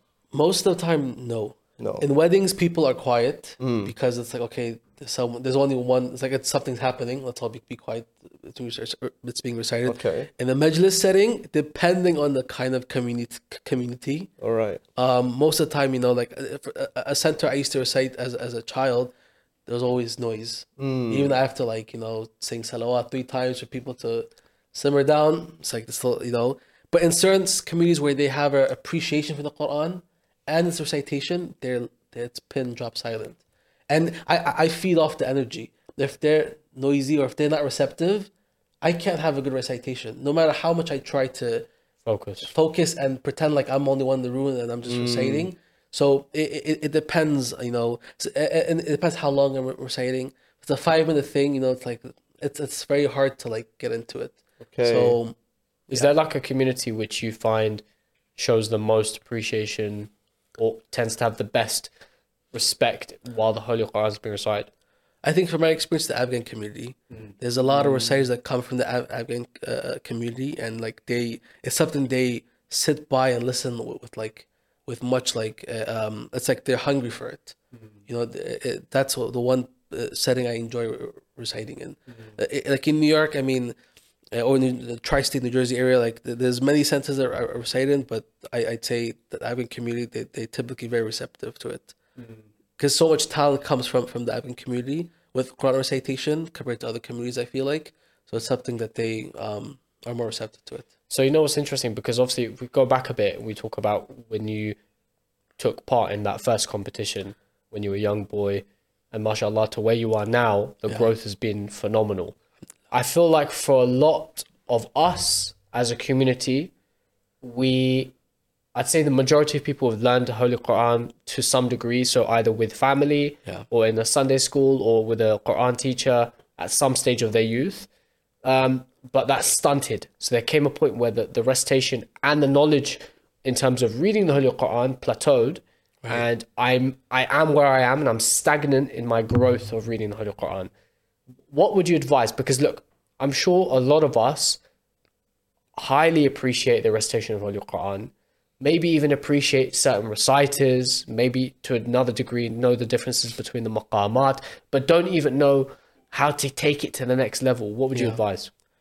Most of the time, no. No. In weddings, people are quiet because it's like okay, there's someone. There's only one. It's like it's something's happening. Let's all be, be quiet. It's being being recited. Okay. In the majlis setting, depending on the kind of community, community, All right. um, most of the time, you know, like uh, a, a center I used to recite as as a child, there's always noise. Even after like you know saying salawat three times for people to simmer down, it's like still you know. But in certain communities where they have an appreciation for the Quran and its recitation, they're it's pin drop silent, and I I I feed off the energy. If they're noisy or if they're not receptive, I can't have a good recitation. No matter how much I try to Focus. focus and pretend like I'm only one in the room and I'm just mm. reciting. So it, it, it depends, you know, so- a- a- and it depends how long I'm reciting. If it's a five minute thing, you know, it's like it's it's very hard to like get into it. Okay. So Is there like a community which you find shows the most appreciation or tends to have the best respect while the Holy Quran is being recited? I think from my experience, the Afghan community, there's a lot of reciters that come from the Af- Afghan uh, community, and like they, it's something they sit by and listen with, with like, with much like, uh, um, it's like they're hungry for it. You know, th- it, that's the one uh, setting I enjoy re- reciting in. Uh, it- like in New York, I mean, uh, or in the tri-state New Jersey area, like there's many centers that are recited in, but I, I'd say that Afghan community, they they typically very receptive to it because so much talent comes from from the Afghan community with Quran recitation compared to other communities. I feel like so it's something that they um, are more receptive to it. So you know what's interesting because obviously if we go back a bit, we talk about when you took part in that first competition when you were a young boy, and mashallah to where you are now, the growth has been phenomenal. I feel like for a lot of us as a community, we I'd say the majority of people have learned the Holy Quran to some degree. So either with family Yeah. or in a Sunday school or with a Quran teacher at some stage of their youth. Um, but that's stunted. So there came a point where the, the recitation and the knowledge in terms of reading the Holy Quran plateaued. And I'm I am where I am and I'm stagnant in my growth of reading the Holy Quran. What would you advise? Because look, I'm sure a lot of us highly appreciate the recitation of Holy Quran, maybe even appreciate certain reciters, maybe to another degree know the differences between the maqamat, but don't even know how to take it to the next level. What would you advise?